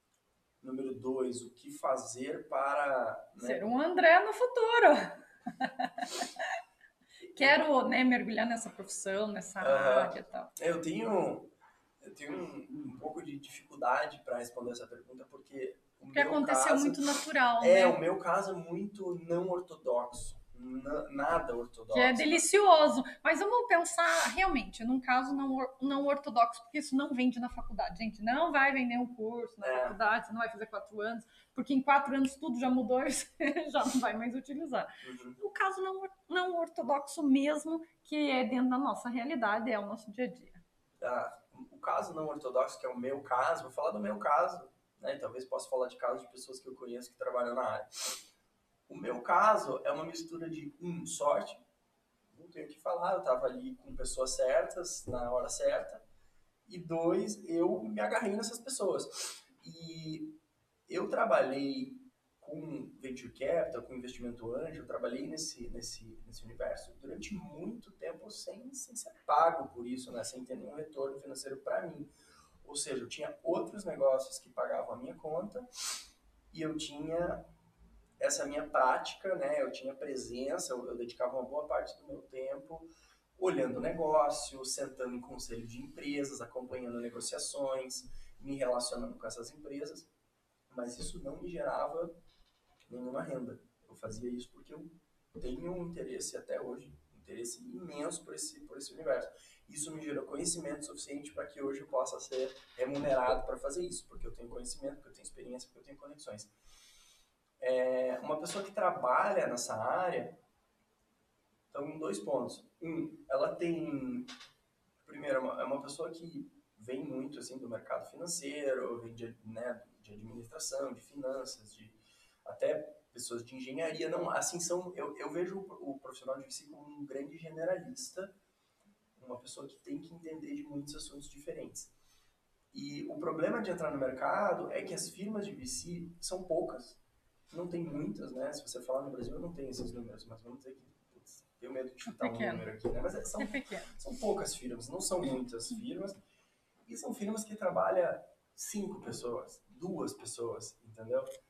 Número dois, o que fazer para. Né? Ser um André no futuro. Quero né, mergulhar nessa profissão, nessa área e tal. Eu tenho, eu tenho um, um pouco de dificuldade para responder essa pergunta, porque. Porque aconteceu caso, muito natural. É, né? o meu caso é muito não ortodoxo nada ortodoxo. Que é delicioso. Mas vamos pensar realmente num caso não, não ortodoxo, porque isso não vende na faculdade. Gente, não vai vender um curso na é. faculdade, você não vai fazer quatro anos, porque em quatro anos tudo já mudou e você já não vai mais utilizar. Uhum. O caso não, não ortodoxo mesmo, que é dentro da nossa realidade, é o nosso dia a dia. Ah, o caso não ortodoxo, que é o meu caso, vou falar do meu caso, né? talvez possa falar de casos de pessoas que eu conheço que trabalham na área. O meu caso é uma mistura de, um, sorte, não tenho o que falar, eu estava ali com pessoas certas, na hora certa, e dois, eu me agarrei nessas pessoas. E eu trabalhei com venture capital, com investimento anjo, eu trabalhei nesse, nesse, nesse universo durante muito tempo sem, sem ser pago por isso, né? sem ter nenhum retorno financeiro para mim. Ou seja, eu tinha outros negócios que pagavam a minha conta e eu tinha essa minha prática, né? Eu tinha presença, eu, eu dedicava uma boa parte do meu tempo olhando o negócio, sentando em conselho de empresas, acompanhando negociações, me relacionando com essas empresas, mas isso não me gerava nenhuma renda. Eu fazia isso porque eu tenho um interesse até hoje, um interesse imenso por esse, por esse universo. isso me gerou conhecimento suficiente para que hoje eu possa ser remunerado para fazer isso, porque eu tenho conhecimento, porque eu tenho experiência, porque eu tenho conexões. É, uma pessoa que trabalha nessa área, então, dois pontos. Um, ela tem, primeiro, é uma, é uma pessoa que vem muito assim do mercado financeiro, vem de, né, de administração, de finanças, de até pessoas de engenharia, não, assim são, eu, eu vejo o, profissional de VC como um grande generalista, uma pessoa que tem que entender de muitos assuntos diferentes. E o problema de entrar no mercado é que as firmas de VC são poucas, não tem muitas, né? Se você falar no Brasil, eu não tenho esses números, mas vamos dizer que putz, tenho medo de chutar um número aqui, né? Mas é, são, é são poucas firmas, não são muitas firmas, e são firmas que trabalham cinco pessoas, duas pessoas, entendeu?